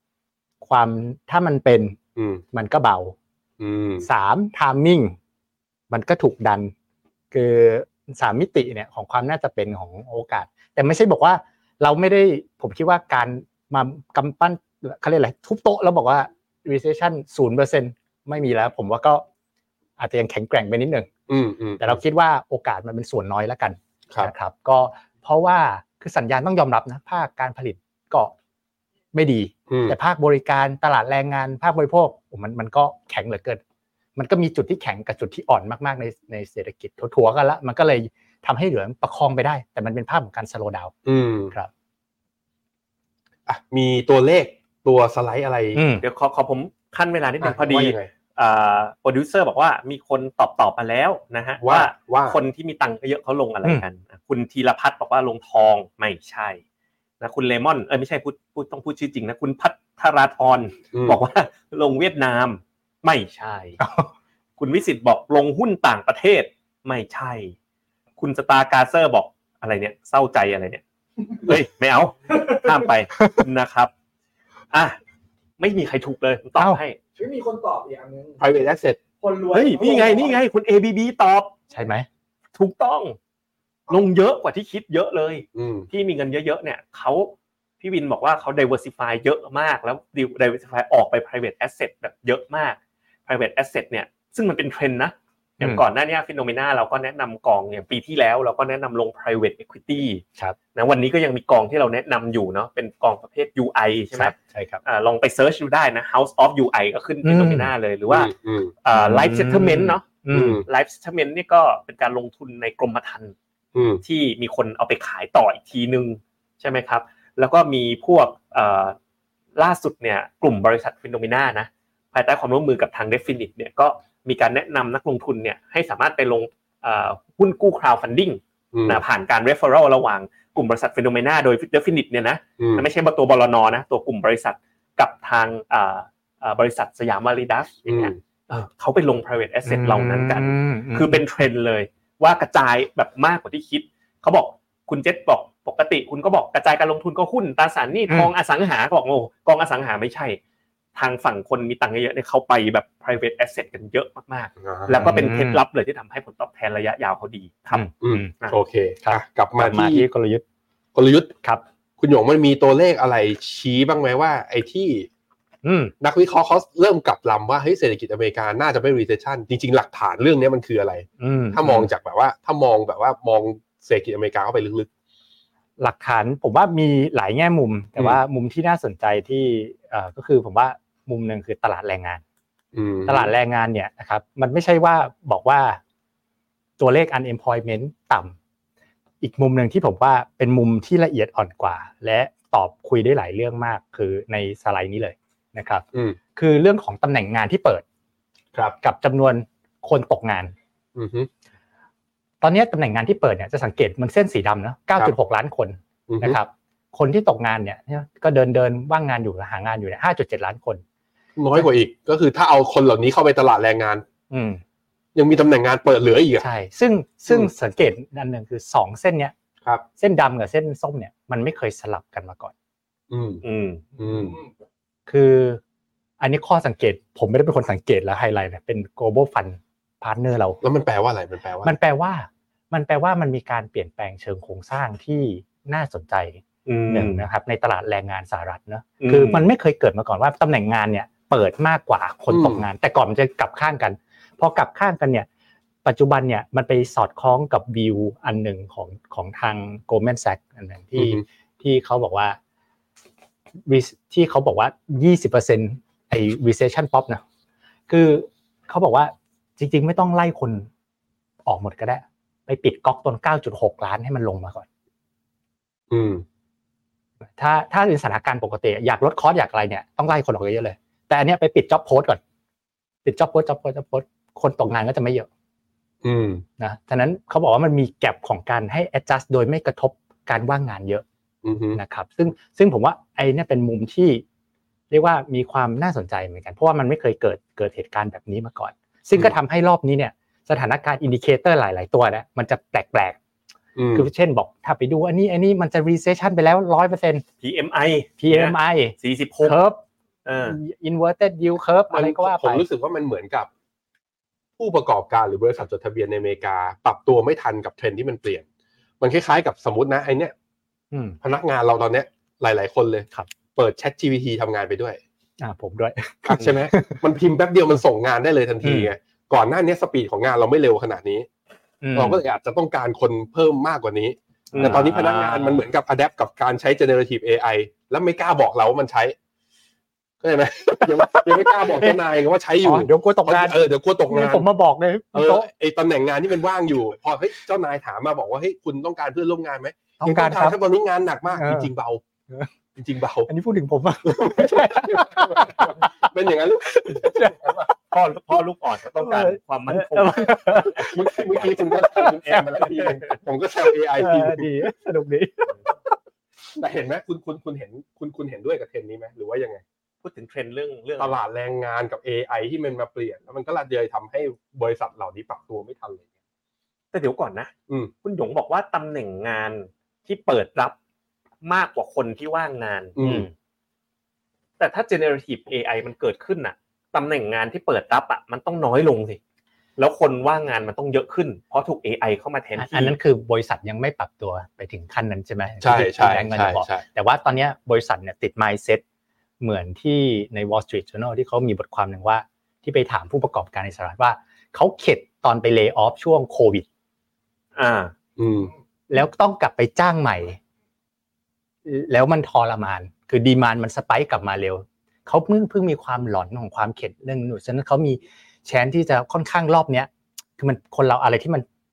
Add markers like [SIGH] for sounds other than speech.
ความถ้ามันเป็น อืม มันก็เบา อืม สามทามมิ่งมันก็ถูกดัน คือสามมิติเนี่ยของความน่าจะเป็นของโอกาส แต่ไม่ใช่บอกว่าเราไม่ได้ผมคิดว่าการมากำปั้นเขาเรียกอะไรทุบโต๊ะแล้วบอกว่า recession ศูนย์เปอร์เซ็นไม่มีแล้ว ผมว่าก็อาจจะยังแข็งแกร่งไปนิดหนึ่ง อืมอืม แต่เราคิดว่าโอกาสมันเป็นส่วนน้อยแล้วกัน ครับ นะครับ ก็เพราะว่าคือสัญญาณต้องยอมรับนะภาคการผลิตก็ไม่ดี อืม แต่ภาคบริการตลาดแรงงาน ภาคบริโภคโอ้มันมันก็แข็งเหลือเกิน มันก็มีจุดที่แข็งกับจุดที่อ่อนมากๆในในเศรษฐกิจทั่วๆกันละมันก็เลยทำให้เหลือประคองไปได้ แต่มันเป็นภาพของการสโลดาว อืม ครับ อ่ะมีตัวเลขตัวสไลด์อะไร เดี๋ยวขอขอผมขั้นเวลานิดนึงพอดี ว่ายังไง โปรดิวเซอร์บอกว่ามีคนตอบตอบมาแล้วนะฮะ ว่าว่า คนที่มีตังค์เยอะเขาลงอะไรกันอ่ะคุณธีรพัฒน์บอกว่าลงทองไม่ใช่นะคุณเลมอนเออไม่ใช่พูดพูดต้องพูดชื่อจริงนะคุณพัทราธร ม บอกว่าลงเวียดนามไม่ใช่ คุณวิสิตบอกลงหุ้นต่างประเทศไม่ใช่ คุณสตาร์กาเซอร์บอกอะไรเนี่ยเศร้าใจอะไรเนี่ยเฮ้ยไม่เอาข้ามไปนะครับอ่ะไม่มีใครถูกเลยผมตอบ เอ้า ให้ ช่วยมีคนตอบอีกอันนึง private asset คนรวย เฮ้ยนี่ไงนี่ไง คุณ ABB ตอบ ใช่ไหม ถูกต้อง ลงเยอะกว่าที่คิดเยอะเลย อืม ที่มีเงินเยอะๆเนี่ยเขาพี่วินบอกว่าเขา diversify เยอะมากแล้ว diversify ออกไป private asset แบบเยอะมาก private asset เนี่ยซึ่งมันเป็นเทรนด์นะ อย่างก่อนหน้าเนี้ฟิโนเมนาเราก็แนะนำกองอย่างปีที่แล้วเราก็แนะนำลง private equity ครับ นะวันนี้ก็ยังมีกองที่เราแนะนำอยู่เนาะเป็นกองประเภท UI ใช่ไหม ใช่ครับ อ่าลองไปเซิร์ชดูได้นะ House of UI ก็ขึ้น อืม ฟิโนเมนาเลยหรือว่า อืม อ่า Life Settlement เนาะ อืม Life Settlement นี่ก็เป็นการลงทุนในกรมธรรม์ อืม ที่มีคนเอาไปขายต่ออีกทีนึงใช่ไหมครับ แล้วก็มีพวกเอ่อล่าสุดเนี่ยกลุ่มบริษัทฟินโดมิน่านะภายใต้ความร่วมมือกับทาง d e f i n i t เนี่ยก็มีการแนะนำนักลงทุนเนี่ยให้สามารถไปลงเอ่อหุ้นกู้ crowdfunding อืม นะผ่านการ referral ระหว่างกลุ่มบริษัทฟินโดมิน่าโดย d e f i n i t เนี่ยนะ อืม ไม่ใช่ตัวบลนนะตัวกลุ่มบริษัทกับทางเอ่อเอ่อบริษัทสยามมารีดัสอย่างเงี้ยเออเขาไปลง private asset เหล่านั้นกัน คือเป็นเทรนด์เลยว่ากระจายแบบมากกว่าที่คิด เขาบอกคุณเจษบอกปกติ คุณก็บอกกระจายการลงทุนก็หุ้นตราสารหนี้ อืม ทองอสังหาก็บอกโอ้กองอสังหาไม่ใช่ ทางฝั่งคนมีตังค์เยอะๆเนี่ยเขาไปแบบ private asset กันเยอะมากๆ แล้วก็เป็นเคล็ดลับเลยที่ทำให้ผลตอบแทนระยะยาวเขาดีครับ อืม อ่ะ โอเค ครับ อ่ะกลับ ก มา ลับมา ที่ ที่กลยุทธ์ กลยุทธ์ ครับ คุณหยงมันมีตัวเลขอะไรชี้บ้างไหมว่า ไอ้ที่ อืม นักวิเคราะห์เขาเริ่มกลับลำว่าเฮ้ยเศรษฐกิจอเมริกาน่าจะไม่ recession จริง ๆ หลักฐานเรื่องเนี้ยมันคืออะไร อืม ถ้ามองจากแบบว่า ถ้ามองแบบว่ามองเศรษฐกิจอเมริกาเข้าไปลึก หลักฐานผมว่ามีหลายแง่มุม แต่ อืม ว่ามุมที่น่าสนใจที่เอ่อก็คือผมว่ามุมหนึ่งคือตลาดแรงงาน ๆ อืม ตลาดแรงงานเนี่ยนะครับมันไม่ใช่ว่าบอกว่าตัวเลข unemployment ต่ำอีกมุมหนึ่งที่ผมว่าเป็นมุมที่ละเอียดอ่อนกว่า และตอบคุยได้หลายเรื่องมากคือในสไลด์นี้เลยนะครับ อืม คือเรื่องของตำแหน่งงานที่เปิด ครับ กับจำนวนคนตกงาน อืมฮึ ตอนนี้ตำแหน่งงานที่เปิดเนี่ยจะสังเกตมันเส้นสีดำเนาะ ครับ 9.6 ล้านคน อืมฮึ นะครับคนที่ตกงานเนี่ยก็เดินเดินๆว่างงานอยู่หางานอยู่เนี่ย5.7 ล้านคน น้อยกว่าอีก ก็คือถ้าเอาคนเหล่านี้เข้าไปตลาดแรงงาน อืม ยังมีตำแหน่งงานเปิดเหลืออีกอะ ใช่ ซึ่งซึ่ง อืม สังเกตอันหนึ่งคือสองเส้นเนี้ย ครับ เส้นดำกับเส้นส้มเนี่ยมันไม่เคยสลับกันมาก่อน อืม อืม อืม คืออันนี้ข้อสังเกตผมไม่ได้เป็นคนสังเกตแล้วไฮไลท์นะเป็น global fund partner เรา แล้วมันแปลว่าอะไรมันแปลว่า มันแปลว่า มันแปลว่ามันมีการเปลี่ยนแปลงเชิงโครงสร้างที่น่าสนใจหนึ่งนะครับในตลาดแรงงานสหรัฐเนอะ อืม คือมันไม่เคยเกิดมาก่อนว่าตำแหน่งงานเนี่ยเปิดมากกว่าคนตกงาน แต่ก่อนมันจะกลับข้างกันพอกลับข้างกันเนี่ยปัจจุบันเนี่ยมันไปสอดคล้องกับวิวอันหนึ่งของของทาง Goldman Sachs อันหนึ่งที่ที่เขาบอกว่า re- ที่เขาบอกว่า 20%ไอ้ recession pop นะคือเขาบอกว่าจริงๆ ไม่ต้องไล่คนออกหมดก็ได้ ไปปิดก๊อกตน 9.6 ล้านให้มันลงมาก่อน อืม ถ้าถ้าเป็นสถานการณ์ปกติ อยากลดคอสอยากอะไรเนี่ยต้องไล่คนออกเยอะๆเลย แต่อันเนี้ยไปปิดจ็อบโพสก่อน ปิดจ็อบโพสจ็อบโพสจ็อบโพสคนตกงานก็จะไม่เยอะ อืม นะฉะนั้นเขาบอกว่ามันมีแก็บของการให้ adjust โดยไม่กระทบการว่างงานเยอะ อืมฮึ นะครับซึ่งซึ่งผมว่าไอ้เนี่ยเป็นมุมที่ เรียกว่ามีความน่าสนใจเหมือนกัน เพราะว่ามันไม่เคยเกิดเกิดเหตุการณ์แบบนี้มาก่อน ซึ่งก็ทำให้รอบนี้เนี่ยสถานการณ์อินดิเคเตอร์หลาย ๆ ตัวนะมันจะแปลก อืม ๆ คือเช่นบอกถ้าไปดูอันนี้อันนี้มันจะ recession ไปแล้วร้อยเปอร์เซ็นต์ PMI PMI สี่สิบหก curve เออ inverted yield curve อะไรก็ว่า ผม ไป รู้สึกว่ามันเหมือนกับ ผู้ประกอบการหรือบริษัทจดทะเบียนในอเมริกา ปรับตัวไม่ทันกับเทรนด์ที่มันเปลี่ยน มันคล้ายๆกับสมมตินะไอเนี้ย อืม พนักงานเราตอนเนี้ยหลาย ๆ คนเลย ครับ เปิด Chat GPT ทำงานไปด้วย อ่าผมด้วย ใช่ไหม มันพิมพ์แป๊บเดียวมันส่งงานได้เลยทันทีไงก่อนหน้าเนี้ยสปีดของงานเราไม่เร็วขนาดนี้ เราก็เลยอาจจะต้องการคนเพิ่มมากกว่านี้ อืม แต่ตอนนี้พนักงานมันเหมือนกับ adapt กับการใช้ generative AI แล้วไม่กล้าบอกเราว่ามันใช้เข้าใจไหม [LAUGHS] ยังยังไม่กล้าบอกเจ้านายไงว่าใช้อยู่ อ๋อเดี๋ยวกลัวตกงาน เออเดี๋ยวกลัวตกงาน ผมมาบอกเลย เออ โต๊ะ ไอตำแหน่งงานที่เป็นว่างอยู่ พอเฮ้ยเจ้านายถามมาบอกว่าเฮ้ยคุณต้องการเพื่อนร่วมงานไหม ต้องการ ยั ครับ ตอนนี้งานหนักมาก เออ จริงๆเบา เออ จริงๆเบา [LAUGHS] อันนี้พูดถึงผมอะ เป็นอย่างนั้นหรือ พ่อพ่อลูกอ่อนก็ต้องการความมั่นคง เมื่อกี้เมื่อกี้คุณก็คุณแซวมาแล้วทีนึงผมก็แซว AI ทีนึง ดีสนุกดี แต่เห็นไหมคุณคุณคุณเห็นคุณคุณเห็นด้วยกับเทรนด์นี้ไหมหรือว่ายังไง พูดถึงเทรนด์เรื่องเรื่อง ตลาดแรงงานกับ AI ที่มันมาเปลี่ยน แล้วมันก็ระเดยทำให้บริษัทเหล่านี้ปรับตัวไม่ทันเลย แต่เดี๋ยวก่อนนะ อืม คุณหยงบอกว่าตำแหน่งงานที่เปิดรับมากกว่าคนที่ว่างงาน อืม แต่ถ้า generative AI มันเกิดขึ้นน่ะตำแหน่งงานที่เปิดรับอ่ะมันต้องน้อยลงสิ แล้วคนว่างงานมันต้องเยอะขึ้น เพราะถูก AI เข้ามาแทนที่ อันนั้นคือบริษัทยังไม่ปรับตัวไปถึงขั้นนั้นใช่ไหม ใช่ใช่ ที่แบงก์มัน ใช่ บอก ใช่ แต่ว่าตอนเนี้ยบริษัทเนี่ยติด mindset เหมือนที่ใน Wall Street Journal ที่เขามีบทความหนึ่งว่า ที่ไปถามผู้ประกอบการในสหรัฐว่าเขาเข็ด ตอนไปเล y o ออฟช่วงโควิด อ่า อืม แล้วต้องกลับไปจ้างใหม่ แล้วมันทรมาน คือดีมานมันสไปค์กลับมาเร็ว เขาเพิ่งเพิ่งมีความหลอนของความเข็ดเรื่องหนูฉะนั้นเขามีแชนที่จะค่อนข้างรอบเนี้ย คือมันคนเราอะไรที่มัน